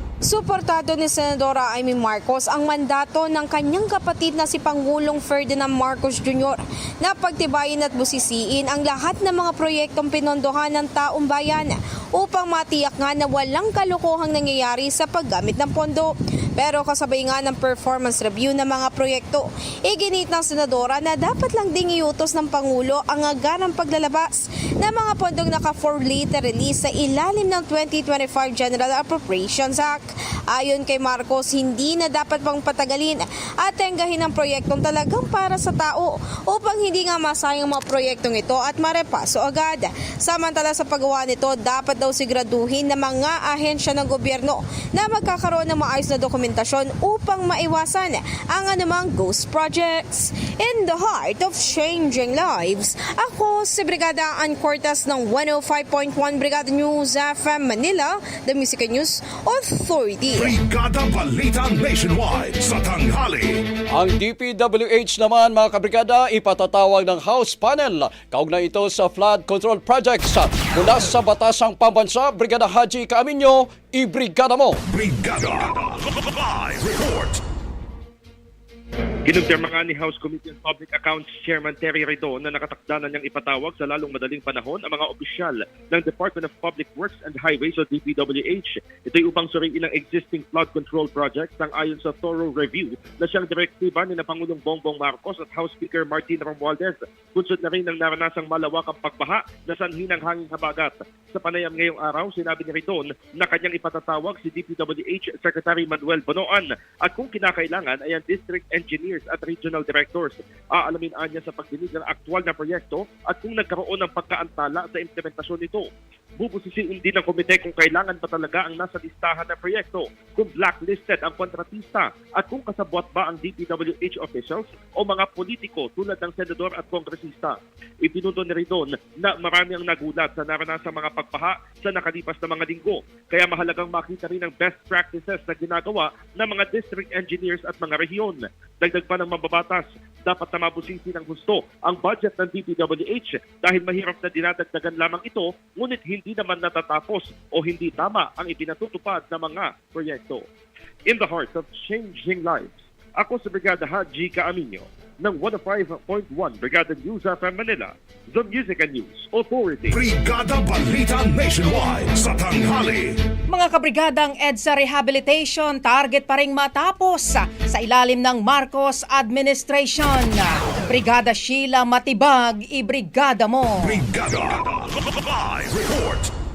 Suportado ni Senadora Amy Marcos ang mandato ng kanyang kapatid na si Pangulong Ferdinand Marcos Jr. na pagtibayin at busisiin ang lahat ng mga proyektong pinondohan ng taong bayan upang matiyak nga na walang kalokohang nangyayari sa paggamit ng pondo. Pero kasabay nga ng performance review ng mga proyekto, iginit ng senadora na dapat lang ding iutos ng Pangulo ang agarang paglalabas ng mga pondong naka for later release sa ilalim ng 2025 General Appropriations Act. Ayon kay Marcos, hindi na dapat pang patagalin at tenggahin ang proyektong talagang para sa tao upang hindi nga masayang mga proyektong ito at marepaso agad. Samantala sa paggawa nito, dapat daw siguraduhin ng mga ahensya ng gobyerno na magkakaroon ng maayos na dokumentasyon upang maiwasan ang anumang ghost projects. In the heart of changing lives, ako si Brigada Ann Cortas ng 105.1 Brigada News FM Manila, the Music News Authority. Brigada Balita Nationwide sa tanghali. Ang DPWH naman mga kabrigada ipatatawag ng House Panel kaugnay ito sa flood control projects. Mula sa Batasang Pambansa, Brigada Haji Kaaminyo, ibrigada mo! Brigada Live Report. Kinumpirma ni House Committee on Public Accounts Chairman Terry Redon na nakatakda na niyang ipatawag sa lalong madaling panahon ang mga opisyal ng Department of Public Works and Highways o DPWH. Ito'y upang suriin ang existing flood control projects ng ayon sa thorough review na siyang direktiba ni na Pangulong Bongbong Marcos at House Speaker Martin Romualdez. Kunsod na rin ng naranasang malawakang pagbaha na sanhi ng hanging habagat. Sa panayam ngayong araw, sinabi ni Redon na kanyang ipatatawag si DPWH Secretary Manuel Bonoan at kung kinakailangan ay ang district engineers at regional directors. Aalamin anya sa pagdinig ng aktwal na proyekto at kung nagkaroon ng pagkaantala sa implementasyon nito. Bubusisiin din ng komite kung kailangan pa talaga ang nasa listahan ng proyekto, kung blacklisted ang kontratista at kung kasabwat ba ang DPWH officials o mga politiko tulad ng senador at kongresista. Ipinuto ni Ridon na marami ang nagulat sa naranasang mga pagpaha sa nakalipas na mga linggo. Kaya mahalagang makita rin ang best practices na ginagawa ng mga district engineers at mga rehiyon. Dagdag pa ng mababatas, dapat na mabusisi ng gusto ang budget ng DPWH dahil mahirap na dinadagdagan lamang ito ngunit hindi naman natatapos o hindi tama ang ipinatutupad ng mga proyekto. In the heart of changing lives, ako si Brigada Haji Kaaminyo ng 105.1 Brigada News FM Manila, The Music and News Authority. Brigada Balita Nationwide sa tanghali. Mga kabrigadang EDSA Rehabilitation target pa ring matapos sa ilalim ng Marcos Administration. Brigada Sheila Matibag, ibrigada mo. Brigada Live Report.